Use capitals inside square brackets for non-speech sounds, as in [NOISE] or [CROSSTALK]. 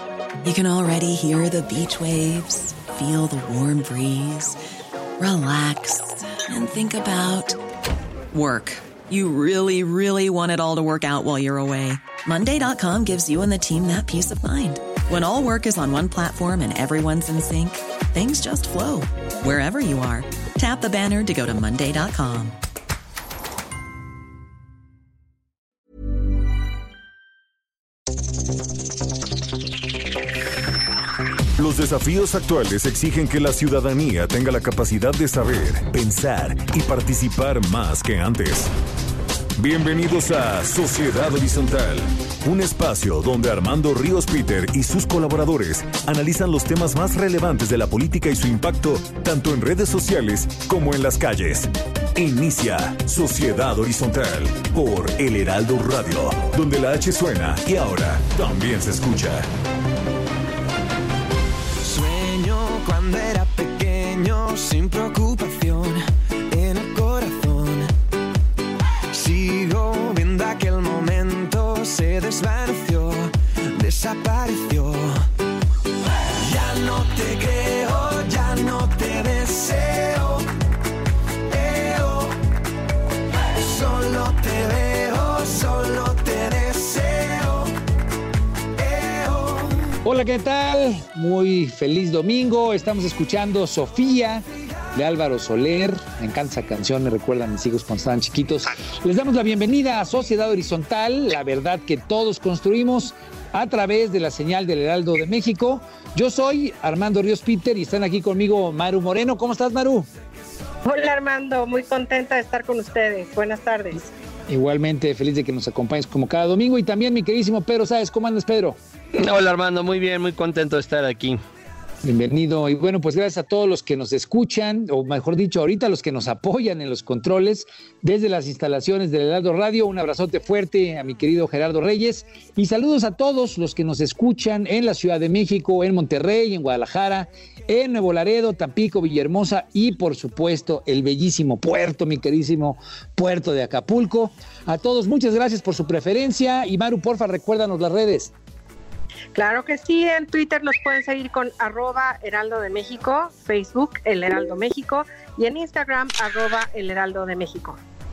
You can already hear the beach waves, feel the warm breeze, relax, and think about work. You really, really want it all to work out while you're away. Monday.com gives you and the team that peace of mind. When all work is on one platform and everyone's in sync, things just flow wherever you are. Tap the banner to go to Monday.com. Los desafíos actuales exigen que la ciudadanía tenga la capacidad de saber, pensar y participar más que antes. Bienvenidos a Sociedad Horizontal, un espacio donde Armando Ríos Peter y sus colaboradores analizan los temas más relevantes de la política y su impacto tanto en redes sociales como en las calles. Inicia Sociedad Horizontal por El Heraldo Radio, donde la H suena y ahora también se escucha. Cuando era pequeño sin preocupación en el corazón. Sigo viendo aquel momento, se desvaneció, desapareció. Hola, ¿qué tal? Muy feliz domingo. Estamos escuchando Sofía de Álvaro Soler. Me encanta esa canción, me recuerda a mis hijos cuando estaban chiquitos. Les damos la bienvenida a Sociedad Horizontal, la verdad que todos construimos a través de la señal del Heraldo de México. Yo soy Armando Ríos Peter y están aquí conmigo Maru Moreno. ¿Cómo estás, Maru? Hola Armando, muy contenta de estar con ustedes. Buenas tardes. Igualmente feliz de que nos acompañes como cada domingo y también mi queridísimo Pedro, ¿sabes cómo andas, Pedro? [LAUGHS] Hola Armando, muy bien, muy contento de estar aquí. Bienvenido. Y bueno, pues gracias a todos los que nos escuchan, o mejor dicho, ahorita los que nos apoyan en los controles desde las instalaciones del Heraldo Radio. Un abrazote fuerte a mi querido Gerardo Reyes. Y saludos a todos los que nos escuchan en la Ciudad de México, en Monterrey, en Guadalajara, en Nuevo Laredo, Tampico, Villahermosa y por supuesto el bellísimo puerto, mi queridísimo puerto de Acapulco. A todos, muchas gracias por su preferencia. Y Maru, porfa, recuérdanos las redes. Claro que sí, en Twitter los pueden seguir con arroba Heraldo de México, Facebook El Heraldo México y en Instagram arroba El Heraldo de México.